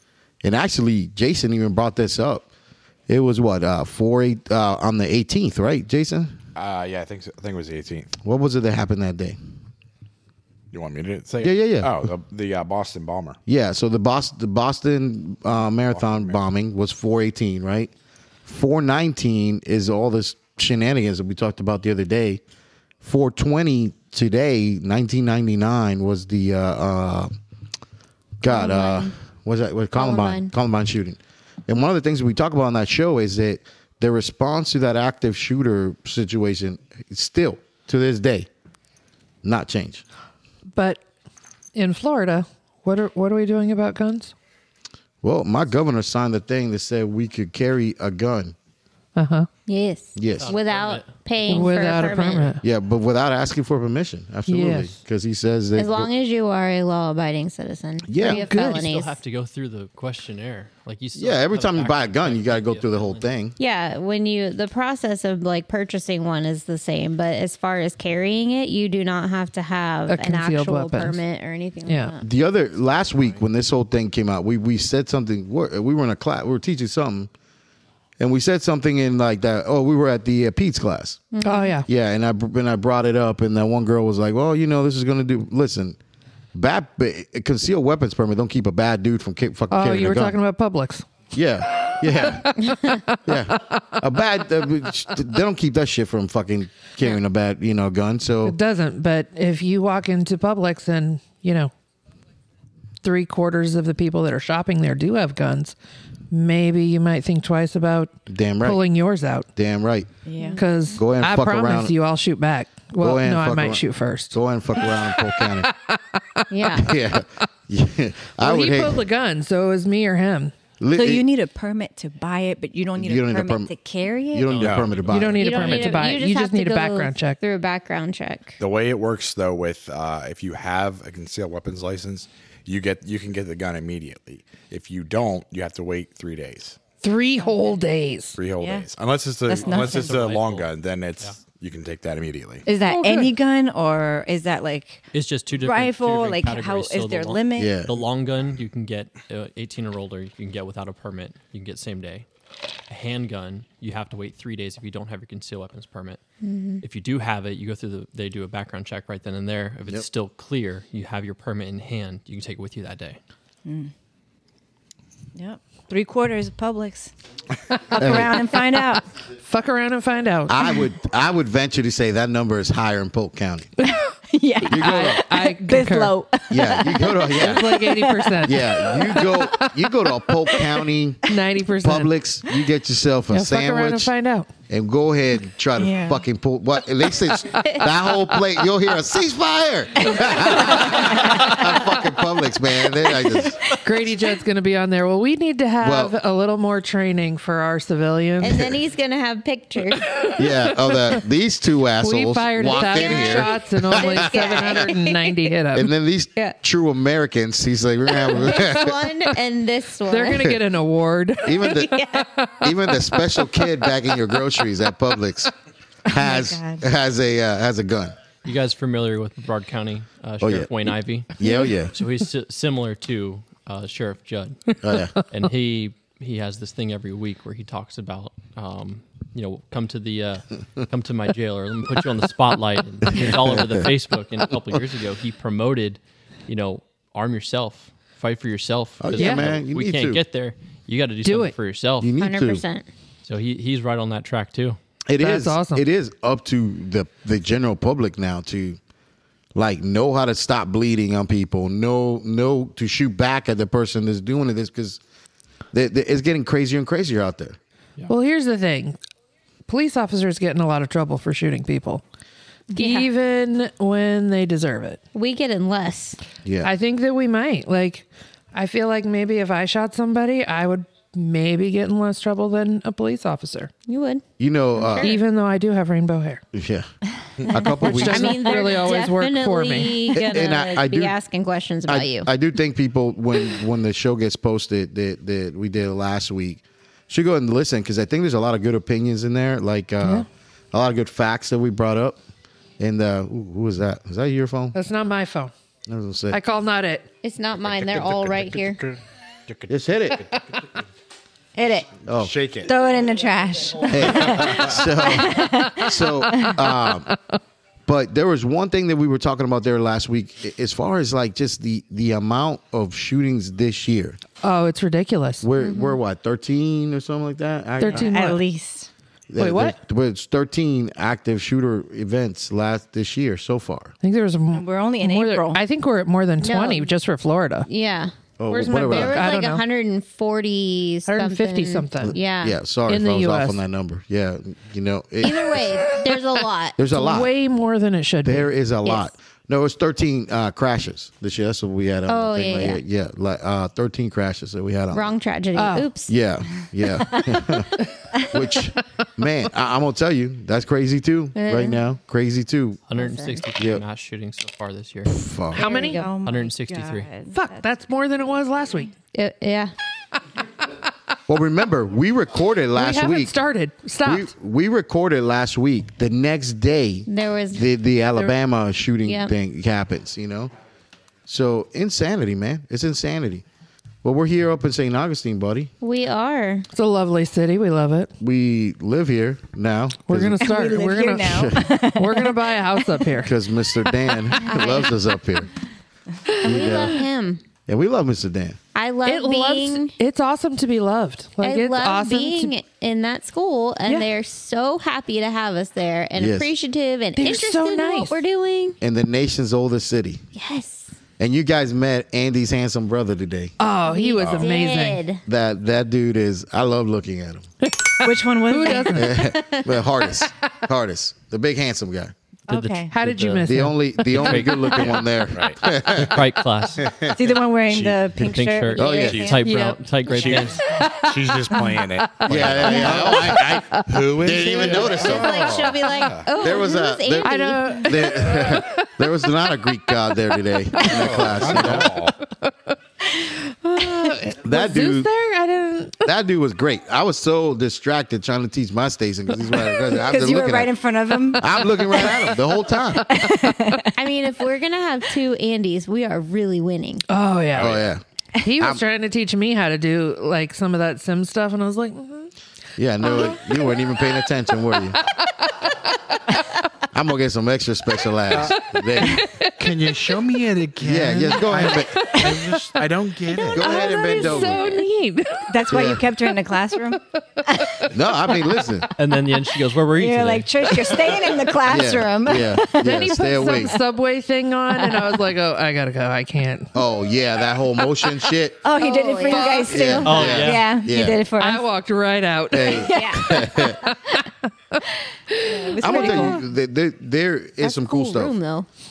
and actually Jason even brought this up. It was what uh 4 eight, uh on the 18th, right? Jason? Uh, yeah, I think so. I think it was the 18th. What was it that happened that day? You want me to say? Yeah, it? yeah, yeah. Oh, the, the uh, Boston bomber. Yeah, so the Boston, the Boston uh, Marathon bombing was 418, right? 419 is all this shenanigans that we talked about the other day. 420 today, 1999 was the uh, uh, God, uh, was that was Columbine, Columbine. Columbine shooting. And one of the things that we talk about on that show is that the response to that active shooter situation is still to this day not changed. But in Florida, what are what are we doing about guns? Well, my governor signed the thing that said we could carry a gun. Yes. Yes. Without paying Without for a permit. Yeah, but without asking for permission. Absolutely. Yes. Because he says that. As long as you are a law abiding citizen. Yeah, free of good. You still felonies. have to go through the questionnaire. Like you. Still yeah, have every to have time you buy a actual gun, you got to go activity through the of whole felony. thing. Yeah, when you the process of like purchasing one is the same, but as far as carrying it, you do not have to have A an concealed actual weapons. permit or anything Yeah. like that. The other last week when this whole thing came out, we we said something. we're- We were in a class. We were teaching something, and we said something in like that. Oh, we were at the uh, Pete's class. Mm. Oh yeah. Yeah, and I br- and I brought it up, and that one girl was like, "Well, you know, this is gonna do." Listen, bad b- concealed weapons permit don't keep a bad dude from ki- fucking Oh, carrying you a were gun. talking about Publix. Yeah, yeah, yeah. A bad. uh, they don't keep that shit from fucking carrying a bad, you know, gun. So It doesn't, but if you walk into Publix and, you know, three quarters of the people that are shopping there do have guns, maybe you might think twice about damn right, pulling yours out. damn right. Yeah. Because Go ahead and I fuck promise around. you I'll shoot back. Well, Go ahead and no, I fuck might around. shoot first. Go ahead and fuck around in Polk County. Yeah. Yeah, yeah. I Well, would he hate. pulled the gun, so it was me or him. Li- So you need a permit to buy it, but you don't need You a don't need a permit perm- to carry it. you don't need a No. permit to buy. You don't it. need You a don't permit need to buy it. You have just to need a go background check. Through a background check. The way it works though, with uh, if you have a concealed weapons license, you get you can get the gun immediately. If you don't, you have to wait three days, Three whole days. three whole Yeah. days. Unless it's a That's unless nothing. it's a long gun, then it's you can take that immediately. Is that any gun or is that like It's just two different rifle? Two different Like how categories. is So the there long- limit? Yeah. The long gun you can get uh, 18 or older. You can get without a permit. You can get same day. A handgun you have to wait three days if you don't have your concealed weapons permit. If you do have it, you go through the. They do a background check right then and there. If it's still clear, you have your permit in hand. You can take it with you that day. Yep. Three quarters of Publix. Up around and find out. Fuck around and find out. I would I would venture to say that number is higher in Polk County. yeah. I, I This concur. low. Yeah, you go to yeah. It's like eighty percent. Yeah, you go you go to a Polk County ninety percent. Publix, you get yourself a fuck around and sandwich and, find out. go ahead and try to Yeah. fucking pull what at least it's that whole plate you'll hear a ceasefire. At fucking Publix, man. They like this. Grady Judd's going to be on there. Well, we need to have Well- a little more training for our civilians. And then he's gonna have pictures. Yeah, oh the these two assholes we fired a walked thousand in here. shots and only This guy. 790 hit ups. And then these Yeah. true Americans, he's like, we're gonna have this one and this one. They're going to get an award. even the even the special kid bagging your groceries at Publix Oh has God. has a uh, has a gun. You guys familiar with Broward County uh, Sheriff Oh, yeah. Wayne Ivy? Yeah, oh, yeah, So he's si- similar to uh, Sheriff Judd. oh, yeah. and he he has this thing every week where he talks about um, you know come to the uh, come to my jail or let me put you on the spotlight and it's all over the facebook and a couple years ago he promoted you know arm yourself fight for yourself oh, yeah, man, you we need can't to. get there you got to do, something it. for yourself You need hundred percent. so he, he's right on that track too to. It is That's awesome. It is up to the the general public now to like know how to stop bleeding on people. Know know to shoot back at the person that's doing this because it's getting crazier and crazier out there. Well, here's the thing police officers get in a lot of trouble for shooting people, even when they deserve it. We get in less. Yeah, I think that we might. Like, I feel like maybe if I shot somebody, I would maybe get in less trouble than a police officer, You would. you know. Uh, even though I do have rainbow hair. yeah, a couple weeks. I mean, they're really always work for me. definitely Gonna And I- I be do- asking questions about I, you. I do think people when when the show gets posted that that we did last week should go and listen because I think there's a lot of good opinions in there, like uh, a lot of good facts that we brought up. And uh, who who was that? Was that your phone? That's not my phone. I was gonna say. I call not it. it's not mine. They're all right here. just hit it. Hit it. Oh. Shake it. Throw it in the trash. so, so, um, but there was one thing that we were talking about there last week, i- as far as like just the the amount of shootings this year. Oh, it's ridiculous. We're we're what thirteen or something like that. I- 13 At what? least. There- Wait, what? there- well, it's 13 active shooter events last this year so far. I think there was. m- We're only in more than- April. I think we're at more than No. twenty just for Florida. Yeah. Oh, Where's my what There about was I don't like know. 140 150 something. Yeah. Yeah, sorry In if I the was off US. on that number. Yeah, you know, it- Either way, there's a lot. there's a lot. Way more than it should there be. is a lot. No, it's 13 uh, crashes this year. That's what we had. On Oh, the thing yeah, right here. yeah, like uh, 13 crashes that we had on. Wrong tragedy. Oh. Oops. Yeah, yeah. Which, man, I, I'm gonna tell you, that's crazy too. Right now, crazy too. 163 Yep. mass shootings so far this year Fuck. How many? go. Oh my 163. God. Fuck, that's more than it was last week. Yeah. Uh, yeah. Well, remember, we recorded we last haven't week. started. Stop. we we recorded last week. The next day, There was- the the Alabama shooting Yeah. thing happens. You know, so insanity, man. It's insanity. Well, we're here up in St. Augustine, buddy. We are. it's a lovely city. We love it. We live here now. We're gonna start. We live are here gonna. we're gonna buy a house up here. because Mr. Dan loves us up here, And we love him. and we love Mr. Dan. I love It being. loves. It's awesome to be loved. Like I it's love awesome. being to, in that school, and Yeah. they're so happy to have us there, and Yes. appreciative, and They're interested so in nice. what we're doing. And the nation's oldest city. Yes, And you guys met Andy's handsome brother today. oh, he was amazing. Did. That that dude is. I love looking at him. Which one was Who it? doesn't? But hardest, hardest, the big handsome guy. Did the- Okay. How did you the- miss The it? only the only good looking one there. Right. right class? See the one wearing the pink, Pink shirt. with the Oh, yeah. ears? Tight Yeah. brown, tight gray She- pants. She's just playing it. Yeah, yeah, yeah. Oh, I- Who is Didn't it? even notice She's him. like, she'll be like, oh, There was a- who's there- I Andy? don't. there, there was not a Greek god there today in that class. you know? Oh, That Was Zeus dude, there? I didn't. that dude was great. I was so distracted trying to teach my Stason because he's right. Because Because you were right in front of him. I'm looking right at him the whole time. I mean, if we're gonna have two Andys, we are really winning. Oh yeah. Oh yeah, He was trying to teach me how to do like some of that sim stuff, and I was like, mhm. yeah. No, you weren't even paying attention, were you? I'm gonna get some extra special laughs. Uh, today. Can you show me it Yeah, again? yeah. Go ahead, and I just I don't get it. go ahead and Oh, "That is bend over. so neat." That's why you kept her in the classroom. no, I mean listen. And then the end, she goes, "Where were you You're today?" like, Trish, you're staying in the Yeah, classroom. yeah, then yeah, he put stay some awake. subway thing on, and I was like, "Oh, I gotta go. I can't." Oh yeah, that whole motion shit. Oh, he did it for you guys too. Yeah. Oh, yeah. he Yeah. did it for I us. walked right out. Hey, It was I'm gonna pretty tell cool. you that there, there is That's some cool, stuff. Room, though.